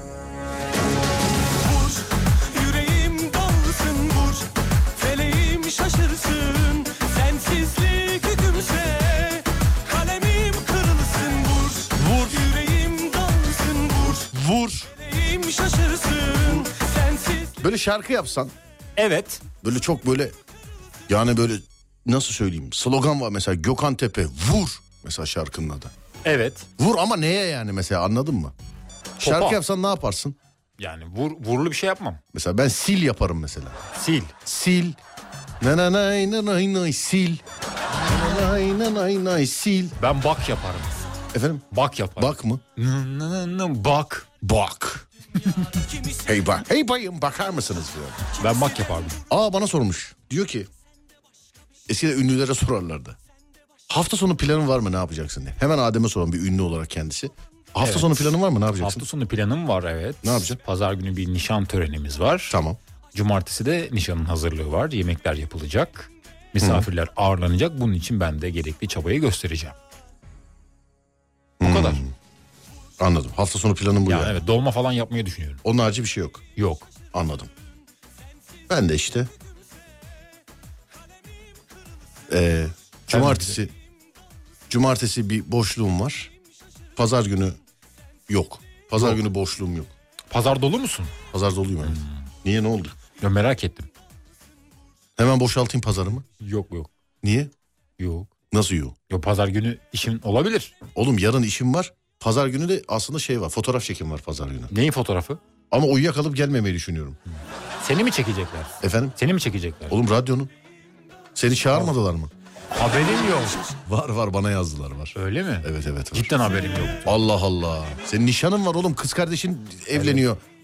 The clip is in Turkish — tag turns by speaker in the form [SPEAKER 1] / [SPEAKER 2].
[SPEAKER 1] vur Yüreğim dalsın vur Feleğim şaşırsın Sensizlik hükümse Kalemim kırılsın vur Vur Yüreğim dalsın vur
[SPEAKER 2] Vur.
[SPEAKER 1] Feleğim şaşırsın Sensiz
[SPEAKER 2] Böyle şarkı yapsan
[SPEAKER 3] Evet.
[SPEAKER 2] böyle çok böyle yani böyle nasıl söyleyeyim slogan var mesela Gökhan Tepe vur mesela şarkının adı.
[SPEAKER 3] Evet.
[SPEAKER 2] Vur ama neye yani mesela anladın mı? Şarkı
[SPEAKER 3] Topa.
[SPEAKER 2] yapsan ne yaparsın?
[SPEAKER 3] Yani vur, vurulu bir şey yapmam.
[SPEAKER 2] Mesela ben sil yaparım mesela.
[SPEAKER 3] Sil.
[SPEAKER 2] Sil. Na na nay na nay nay sil. Na na nay na nay nay sil.
[SPEAKER 3] Ben bak yaparım.
[SPEAKER 2] Efendim?
[SPEAKER 3] Bak yaparım.
[SPEAKER 2] Bak mı?
[SPEAKER 3] Nı nı nı nı, Bak.
[SPEAKER 2] Bak. hey bak. Hey bayım bakar mısınız diyor.
[SPEAKER 3] Ben bak yapardım.
[SPEAKER 2] Aa bana sormuş. Diyor ki eskiden ünlülere sorarlardı. Hafta sonu planın var mı ne yapacaksın diye. Hemen Adem'e soran bir ünlü olarak kendisi. Hafta
[SPEAKER 3] Evet.
[SPEAKER 2] sonu planın var mı ne yapacaksın?
[SPEAKER 3] Hafta sonu planım var evet.
[SPEAKER 2] Ne yapacaksın?
[SPEAKER 3] Pazar günü bir nişan törenimiz var.
[SPEAKER 2] Tamam.
[SPEAKER 3] Cumartesi de nişanın hazırlığı var. Yemekler yapılacak. Misafirler ağırlanacak. Bunun için ben de gerekli çabayı göstereceğim. Bu kadar.
[SPEAKER 2] Anladım. Hafta sonu planın Hmm, bu
[SPEAKER 3] Yani
[SPEAKER 2] yani.
[SPEAKER 3] evet dolma falan yapmayı düşünüyorum.
[SPEAKER 2] Onun harici bir şey yok.
[SPEAKER 3] Yok.
[SPEAKER 2] Anladım. Ben de işte eee, cumartesi cumartesi bir boşluğum var. Pazar günü yok. Pazar günü boşluğum yok.
[SPEAKER 3] Pazar dolu musun?
[SPEAKER 2] Pazar doluyum
[SPEAKER 3] Hmm.
[SPEAKER 2] evet. Niye ne oldu?
[SPEAKER 3] Ya merak ettim.
[SPEAKER 2] Hemen boşaltayım pazarımı.
[SPEAKER 3] Yok yok.
[SPEAKER 2] Niye?
[SPEAKER 3] Yok.
[SPEAKER 2] Nasıl yok?
[SPEAKER 3] Yo pazar günü işim olabilir.
[SPEAKER 2] Oğlum yarın işim var. Pazar günü de aslında şey var. Fotoğraf çekim var pazar günü.
[SPEAKER 3] Neyin fotoğrafı?
[SPEAKER 2] Ama uyuyakalıp gelmemeyi düşünüyorum.
[SPEAKER 3] Seni mi çekecekler?
[SPEAKER 2] Efendim?
[SPEAKER 3] Seni mi çekecekler?
[SPEAKER 2] Oğlum radyonun. Seni çağırmadılar mı?
[SPEAKER 3] Haberim yok.
[SPEAKER 2] Var var bana yazdılar var.
[SPEAKER 3] Öyle mi?
[SPEAKER 2] Evet evet var.
[SPEAKER 3] Cidden haberim yok.
[SPEAKER 2] Allah Allah. Senin nişanın var oğlum. Kız kardeşin evleniyor.